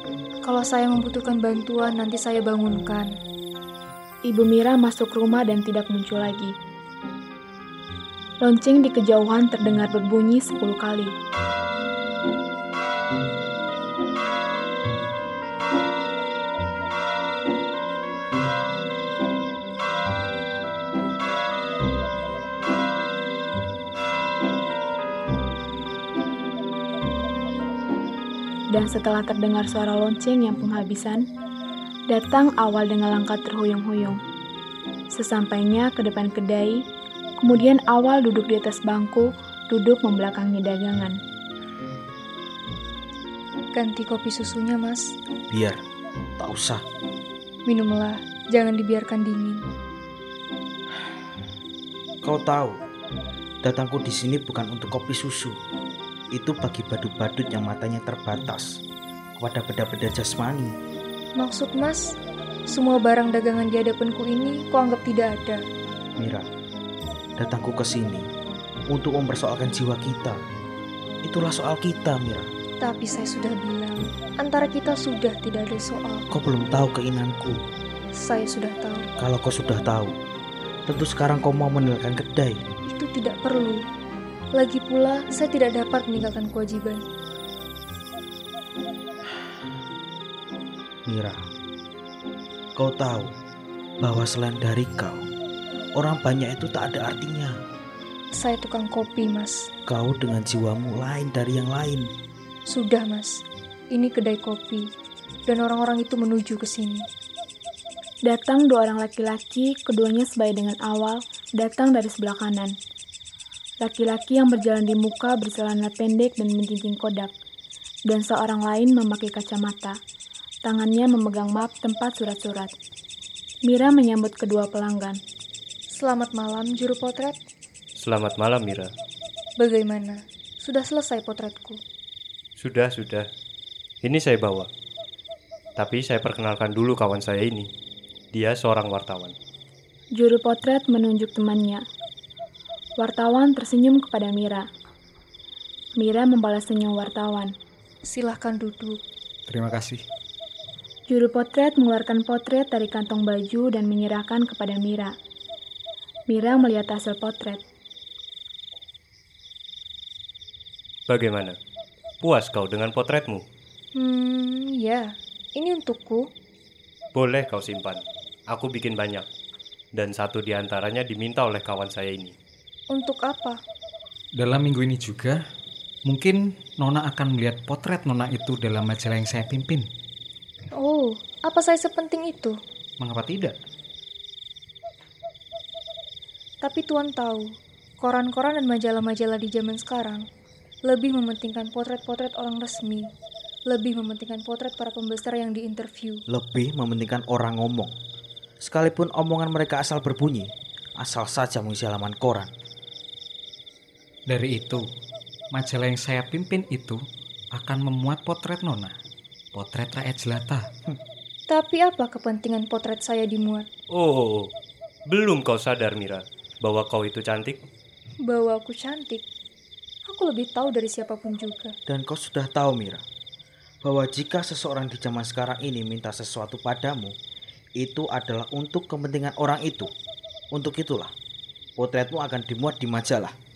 Kalau saya membutuhkan bantuan, nanti saya bangunkan. Ibu Mira masuk rumah dan tidak muncul lagi. Lonceng di kejauhan terdengar berbunyi sepuluh kali. Dan setelah terdengar suara lonceng yang penghabisan, datang awal dengan langkah terhuyung-huyung. Sesampainya ke depan kedai, kemudian awal duduk di atas bangku, duduk membelakangi dagangan. Ganti kopi susunya, Mas. Biar, tak usah. Minumlah, jangan dibiarkan dingin. Kau tahu, datangku di sini bukan untuk kopi susu. Itu bagi badut-badut yang matanya terbatas kepada benda-benda jasmani. Maksud Mas, semua barang dagangan di hadapanku ini kau anggap tidak ada. Mira, datangku ke sini untuk mempersoalkan jiwa kita. Itulah soal kita, Mira. Tapi saya sudah bilang, antara kita sudah tidak ada soal. Kau belum tahu keinginanku. Saya sudah tahu. Kalau kau sudah tahu, tentu sekarang kau mau meninggalkan kedai. Itu tidak perlu. Lagi pula, saya tidak dapat meninggalkan kewajiban. Mira, kau tahu bahwa selain dari kau, orang banyak itu tak ada artinya. Saya tukang kopi, Mas. Kau dengan jiwamu lain dari yang lain. Sudah, Mas. Ini kedai kopi, dan orang-orang itu menuju ke sini. Datang dua orang laki-laki, keduanya sebaya dengan awal, datang dari sebelah kanan. Laki-laki yang berjalan di muka bercelana pendek dan menjinjing kodak, dan seorang lain memakai kacamata. Tangannya memegang map tempat surat-surat. Mira menyambut kedua pelanggan. Selamat malam, juru potret. Selamat malam, Mira. Bagaimana? Sudah selesai potretku. Sudah, sudah. Ini saya bawa. Tapi saya perkenalkan dulu kawan saya ini. Dia seorang wartawan. Juru potret menunjuk temannya. Wartawan tersenyum kepada Mira. Mira membalas senyum wartawan. Silahkan duduk. Terima kasih. Juru potret mengeluarkan potret dari kantong baju dan menyerahkan kepada Mira. Mira melihat hasil potret. Bagaimana? Puas kau dengan potretmu? Hmm, ya. Ini untukku. Boleh kau simpan. Aku bikin banyak. Dan satu di antaranya diminta oleh kawan saya ini. Untuk apa? Dalam minggu ini juga, mungkin Nona akan melihat potret Nona itu dalam majalah yang saya pimpin. Oh, apa saya sepenting itu? Mengapa tidak? Tapi Tuan tahu, koran-koran dan majalah-majalah di zaman sekarang lebih mementingkan potret-potret orang resmi, lebih mementingkan potret para pembesar yang diinterview. Lebih mementingkan orang ngomong. Sekalipun omongan mereka asal berbunyi, asal saja mengisi halaman koran. Dari itu, majalah yang saya pimpin itu akan memuat potret Nona. Potret rakyat jelata. Tapi apa kepentingan potret saya dimuat? Oh, belum kau sadar Mira bahwa kau itu cantik? Bahwa aku cantik? Aku lebih tahu dari siapa pun juga. Dan kau sudah tahu Mira, bahwa jika seseorang di zaman sekarang ini minta sesuatu padamu, itu adalah untuk kepentingan orang itu. Untuk itulah, potretmu akan dimuat di majalah.